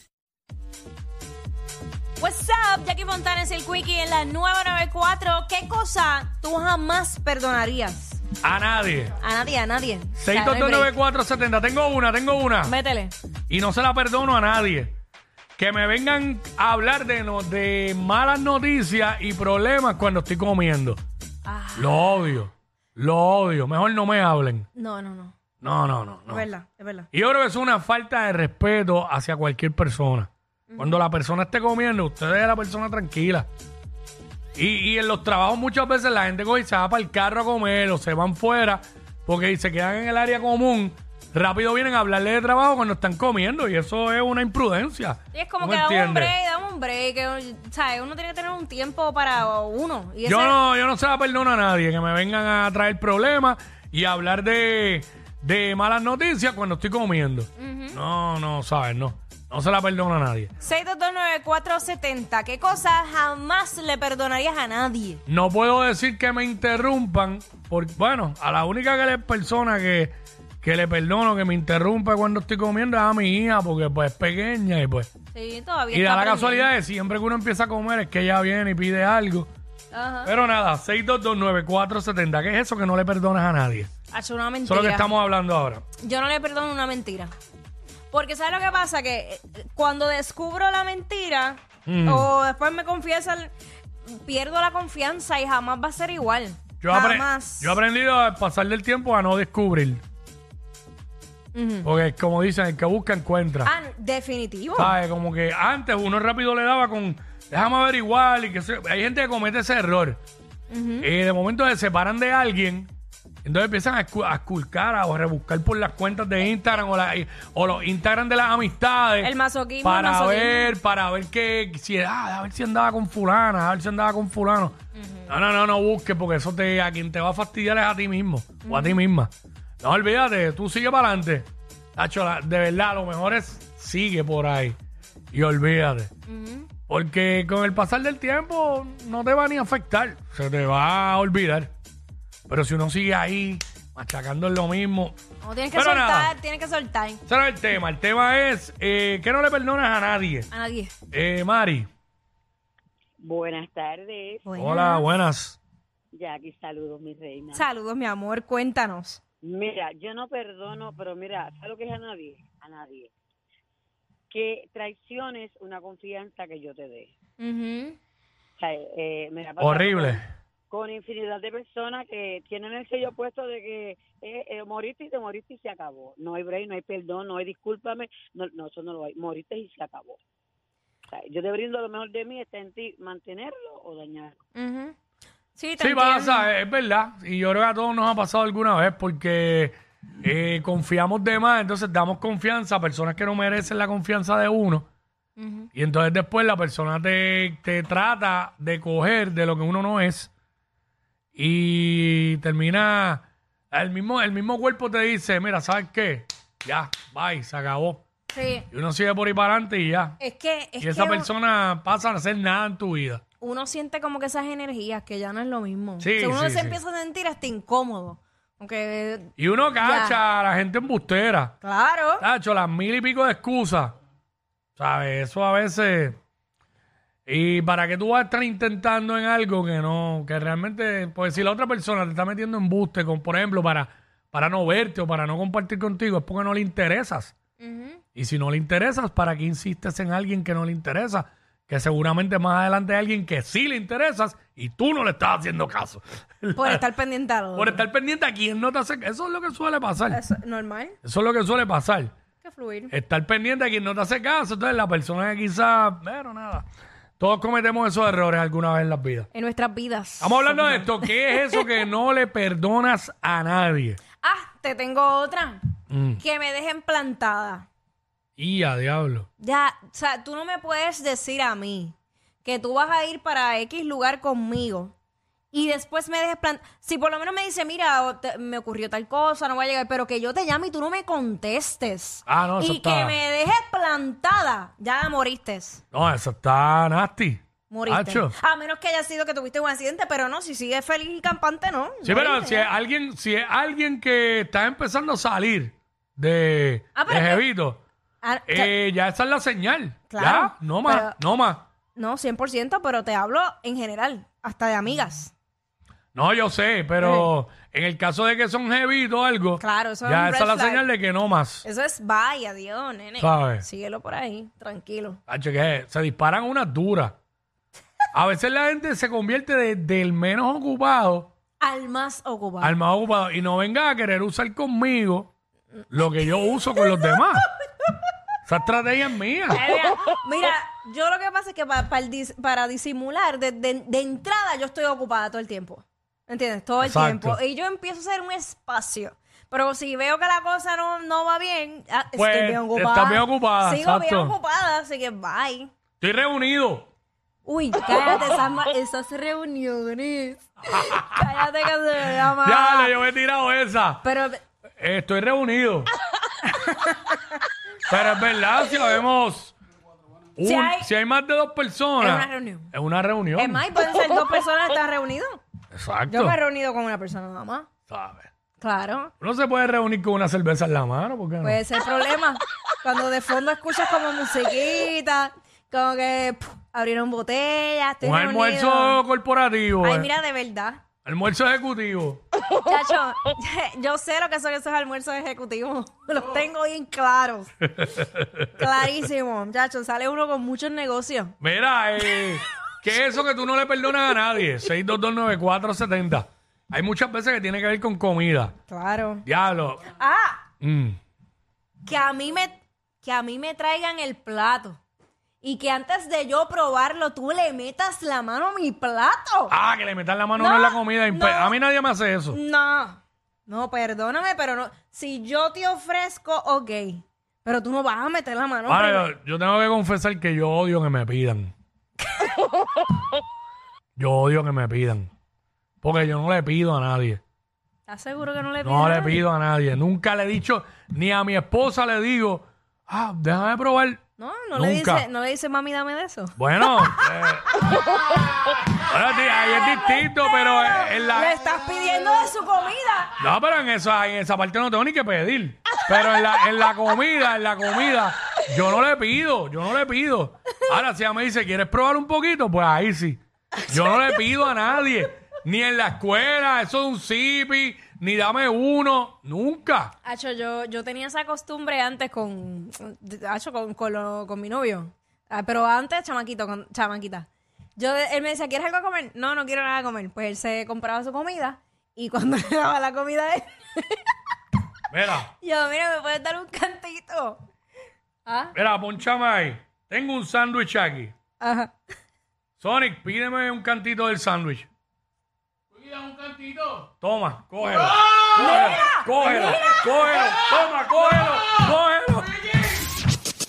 What's up, Jackie Fontanes, el Quickie en la 994. ¿Qué cosa tú jamás perdonarías? A nadie. A nadie, a nadie. O sea, no hay break. 6229470. Tengo una, tengo una. Métele. Y no se la perdono a nadie. Que me vengan a hablar de, no- de malas noticias y problemas cuando estoy comiendo. Ah. Lo odio. Lo odio. Mejor no me hablen. No, no, no. No, no, no. Es no. verdad, es verdad. Y yo creo que es una falta de respeto hacia cualquier persona. Cuando la persona esté comiendo, usted es la persona tranquila. Y, y en los trabajos muchas veces la gente coge y se va para el carro a comer o se van fuera porque se quedan en el área común. Rápido vienen a hablarle de trabajo cuando están comiendo y eso es una imprudencia. Y es como ¿Tú que me dame un entiendes? break, dame un break. que, ¿sabes? Uno tiene que tener un tiempo para uno. Y Yo ese- no, yo no se la perdono a nadie que me vengan a traer problemas y a hablar de, de malas noticias cuando estoy comiendo. No, no, sabes, no. No se la perdono a nadie. 6229470. ¿Qué cosa jamás le perdonarías a nadie? No puedo decir que me interrumpan, porque, bueno, a la única que le- persona que, que le perdono que me interrumpa cuando estoy comiendo es a mi hija, porque pues es pequeña y pues. Sí, todavía Y da está la aprendiendo. casualidad de siempre que uno empieza a comer es que ella viene y pide algo. Ajá. Pero nada, 6229470, ¿qué es eso que no le perdonas a nadie? Hacho, una Eso mentira. es lo que estamos hablando ahora. Yo no le perdono una mentira. Porque ¿sabes lo que pasa? Que eh, cuando descubro la mentira Mm. o después me confiesan, pierdo la confianza y jamás va a ser igual. Yo, apre- jamás. yo he aprendido a pasar del tiempo a no descubrir. Ujú. Porque como dicen, el que busca encuentra. Ah, definitivo. ¿Sabes? Como que antes uno rápido le daba con, déjame averiguar, y que se- hay gente que comete ese error. Eh, de momento se separan de alguien, entonces empiezan a, escu- a esculcar a- o a rebuscar por las cuentas de Instagram o, la- o los Instagram de las amistades. El masoquismo, el Para masoquismo. ver, para ver qué, si, ah, a ver si andaba con fulana, a ver si andaba con fulano. No, no, no, no busques porque eso te, a quien te va a fastidiar es a ti mismo o a ti misma. No, olvídate, tú sigue para adelante. Tacho, la- de verdad, lo mejor es sigue por ahí y olvídate. Porque con el pasar del tiempo no te va ni a afectar, se te va a olvidar. Pero si uno sigue ahí machacando en lo mismo... No, tienes que Pero soltar, nada. tienes que soltar Ese no es el tema. El tema es eh, que no le perdonas a nadie. a nadie. Eh, Mari. Buenas tardes, Buenas. Hola, buenas. Jackie. Saludos, mi reina. Saludos, mi amor, cuéntanos. Mira, yo no perdono, pero mira, ¿sabes lo que es a nadie? A nadie. Que traiciones una confianza que yo te dé. Ujú. O sea, eh, me ha pasado Horrible. Con, con infinidad de personas que tienen el sello puesto de que eh, eh, moriste y te moriste y se acabó. No hay break, no hay perdón, no hay discúlpame. No, no, eso no lo hay. Moriste y se acabó. O sea, yo te brindo lo mejor de mí, está en ti mantenerlo o dañarlo. Ujú. Sí, te Sí, entiendo. pasa, eh. es verdad. Y yo creo que a todos nos ha pasado alguna vez porque eh, confiamos de más, entonces damos confianza a personas que no merecen la confianza de uno. Ujú. Y entonces después la persona te, te trata de coger de lo que uno no es y termina, el mismo, el mismo cuerpo te dice, mira, ¿sabes qué? Ya, bye, se acabó. Sí. Y uno sigue por ahí para adelante y ya. Es que, es y esa que un- persona pasa a hacer nada en tu vida. uno siente como que esas energías que ya no es lo mismo. Sí, O sea, uno sí, se sí. empieza a sentir hasta incómodo. Aunque, Y uno cacha a la gente embustera. claro. Tacho, las mil y pico de excusas. ¿Sabes? Eso a veces. ¿Y para qué tú vas a estar intentando en algo que no, que realmente, pues si la otra persona te está metiendo en buste, con, por ejemplo, para, para no verte o para no compartir contigo, es porque no le interesas. Ujú. Y si no le interesas, ¿para qué insistes en alguien que no le interesa? Que seguramente más adelante hay alguien que sí le interesas y tú no le estás haciendo caso. Por estar pendiente a lo Por otro. estar pendiente a quien no te hace Eso es lo que suele pasar. Eso es normal, Eso es lo que suele pasar hay que fluir. estar pendiente a quien no te hace caso. Entonces, la persona que quizás, pero nada. Todos cometemos esos errores alguna vez en las vidas. En nuestras vidas. Estamos hablando de esto. ¿Qué es eso que no le perdonas a nadie? Ah, te tengo otra. Mm. Que me dejen plantada. Y a diablo. Ya, o sea, tú no me puedes decir a mí que tú vas a ir para X lugar conmigo y después me dejes plan... Si por lo menos me dice, mira, o te- me ocurrió tal cosa, no voy a llegar, pero que yo te llame y tú no me contestes. Ah, no, eso Y está- que me dejes plantada, ya moriste. No, eso está nasty. Moriste. Hacho. A menos que haya sido que tuviste un accidente, pero no, si sigues feliz y campante, no. Sí, Moriste, pero si ya. es alguien, si es alguien que está empezando a salir de, Ah, pero de que- jevito, Ah, o sea, eh, ya esa es la señal. Claro, ya, no más, pero- no más. No, 100%, pero te hablo en general, hasta de amigas. No, yo sé, pero en el caso de que son jevitos o algo, Claro, eso es ya un esa red es la flag. señal de que no más. Eso es vaya, Dios, nene. ¿Sabes? Síguelo por ahí, tranquilo. Hacho, que se disparan unas duras. A veces la gente se convierte de- del menos ocupado Al más ocupado. al más ocupado y no venga a querer usar conmigo lo que yo uso con los demás. Esa estrategia es mía. Mira, mira, yo lo que pasa es que pa- pa el dis- para disimular, de, de- de entrada yo estoy ocupada todo el tiempo. ¿Entiendes? Todo el Exacto. tiempo. Y yo empiezo a hacer un espacio. Pero si veo que la cosa no, no va bien, ah, Pues, estoy bien ocupada. estás bien ocupada, Sigo bien exacto. ocupada, así que bye. Estoy reunido. Uy, cállate, esas, ma- esas reuniones. cállate que se me da mal. Ya, dale, yo me he tirado esa. Pero Eh, Estoy reunido. Pero es verdad, si habemos. un- si, Si hay, hay- más de dos personas. Es una reunión. Es una reunión. es más, y pueden ser dos personas que están reunidas. Exacto. Yo me he reunido con una persona nada más. ¿Sabes? Claro. Uno se puede reunir con una cerveza en la mano, ¿por qué no? Puede ser problema. Cuando de fondo escuchas como musiquita, como que puf, abrieron botellas, estoy un reunido. almuerzo corporativo. Ay, eh. mira, de verdad. Almuerzo ejecutivo. Chacho, yo sé lo que son esos almuerzos ejecutivos. Los tengo bien claros. Clarísimo. Chacho, sale uno con muchos negocios. Mira, eh, que es eso que tú no le perdonas a nadie. 6229470. Hay muchas veces que tiene que ver con comida. Claro. Diablo. Ah, Mm. que a mí me, que a mí me traigan el plato. Y que antes de yo probarlo, tú le metas la mano a mi plato. Ah, que le metan la mano No, no, en la comida. impe- no. A mí nadie me hace eso. No, no, perdóname, pero no. Si yo te ofrezco, ok. Pero tú no vas a meter la mano. Ahora, primero. yo, yo tengo que confesar que yo odio que me pidan. yo odio que me pidan. Porque yo no le pido a nadie. ¿Estás seguro que no le pides? No a le nadie? pido a nadie. Nunca le he dicho, ni a mi esposa le digo, ah, déjame probar. No, no le, Nunca. dice, no le dice, mami, dame de eso. Bueno, eh, bueno, sí, ahí es distinto, pero en la... Le estás pidiendo de su comida. No, pero en esa, en esa parte no tengo ni que pedir. Pero en la, en la comida, en la comida, yo no le pido, yo no le pido. Ahora, si ella me dice, ¿quieres probar un poquito? Pues ahí sí. Yo no le pido a nadie, ni en la escuela, eso de un sipi, ni dame uno, nunca. Acho, yo, yo tenía esa costumbre antes con, Acho, con, con, lo- con mi novio. Ah, Pero antes, chamaquito, con, chamaquita. Yo, él me decía, ¿quieres algo a comer? No, no quiero nada a comer. Pues él se compraba su comida y cuando le daba la comida a él, Mira, yo, mira, ¿me puedes dar un cantito? ¿Ah? mira, ponchame ahí. Tengo un sándwich aquí. Ajá. Sonic, pídeme un cantito del sándwich. un cantito? ¡Ah! Toma, cógelo. Cógelo, cógelo, cógelo, toma, cógelo, cógelo.